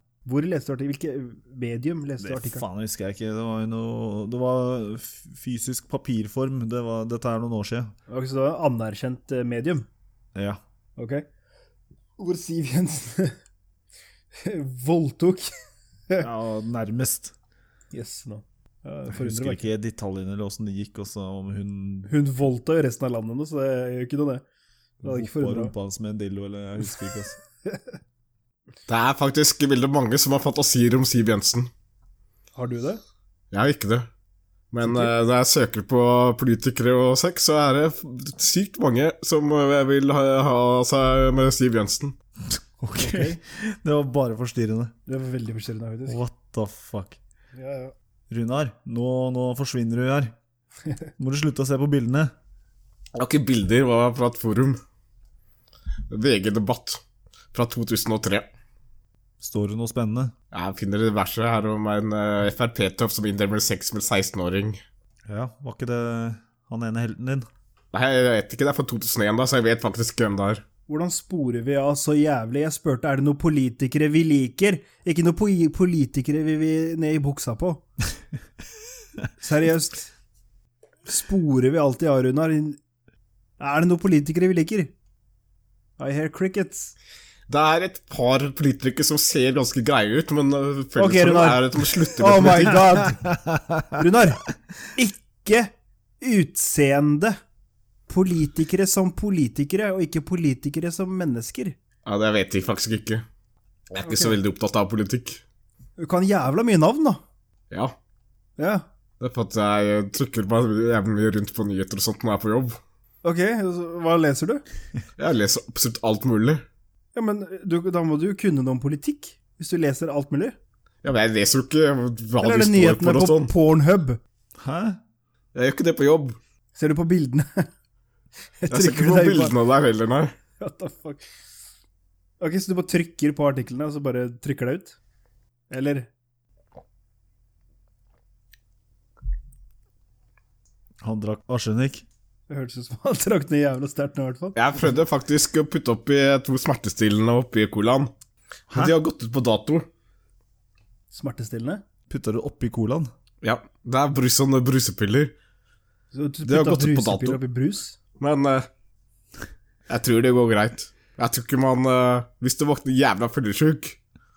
Hvor leste du artikkel? Hvilket medium leste du det artikkelen? faen husker jeg ikke. Det var jo noe Det var f- fysisk papirform. Det var, dette er noen år siden. Ok, så det var anerkjent eh, medium. Ja. Ok. Hvor Siv Jensen voldtok ja nærmest. Yes, nå. Jeg Jeg husker ikke detaljene eller åssen det gikk, og så om hun Hun voldta jo resten av landet nå, så det gjør ikke noe, det. Det hadde ikke hoppa forundret meg. rumpa hans med en dildo, eller jeg husker ikke. Altså. Det er faktisk veldig mange som har fantasier om Siv Jensen. Har du det? Jeg har ikke det. Men eh, når jeg søker på politikere og sex, så er det f- sykt mange som eh, vil ha, ha seg med Siv Jensen. Ok. Det var bare forstyrrende. Det var veldig forstyrrende, faktisk. What the fuck. Ja, ja. Runar, nå, nå forsvinner du her. Må du slutte å se på bildene. Jeg har ikke bilder det var fra et forum. VG-debatt fra 2003. Står det noe spennende? Jeg finner det verste her om en eh, Frp-tøff som innrømmer sex med en 16-åring. Ja, var ikke det han ene helten din? Nei, jeg vet ikke, det er fra 2001, da, så jeg vet faktisk hvem det er. Hvordan sporer vi av så jævlig? Jeg spurte er det noen politikere vi liker, ikke noen po politikere vi vil ned i buksa på. Seriøst. Sporer vi alltid av, Runar? Er det noen politikere vi liker? I hear crickets. Det er et par politikere som ser ganske greie ut, men øh, felles Ok, for dem Runar. er at de slutter Oh med my politikk. god! Runar, ikke utseende. Politikere som politikere, og ikke politikere som mennesker. Ja, det vet jeg faktisk ikke. Jeg er ikke så veldig opptatt av politikk. Du kan jævla mye navn, da. Ja, Ja. det er for at jeg øh, trykker meg jævlig mye rundt på nyheter og sånt når jeg er på jobb. Ok, så hva leser du? Jeg leser absolutt alt mulig. Ja, men eh, du, da må du jo kunne noe om politikk, hvis du leser alt mulig. Ja, men jeg leser jo ikke hva Eller er de det står nyhetene for og på sånn. Pornhub? Hæ? Jeg gjør ikke det på jobb. Ser du på bildene? Jeg ser ikke på bildene der heller, nei. What the fuck? Ok, Så du bare trykker på artiklene, og så bare trykker det ut? Eller? Han drakk arsenikk. Det hørtes ut som han trakk ned jævla sterkt nå, i hvert fall. Jeg prøvde faktisk å putte oppi to smertestillende oppi colaen. Men de har gått ut på dato. Smertestillende. Putta det oppi colaen. Ja, det er brus og brusepiller. Så du Det har putta gått ut på brusepiller dato. oppi brus? Men eh, jeg tror det går greit. Jeg tror ikke man eh, Hvis du våkner jævla fyllesyk,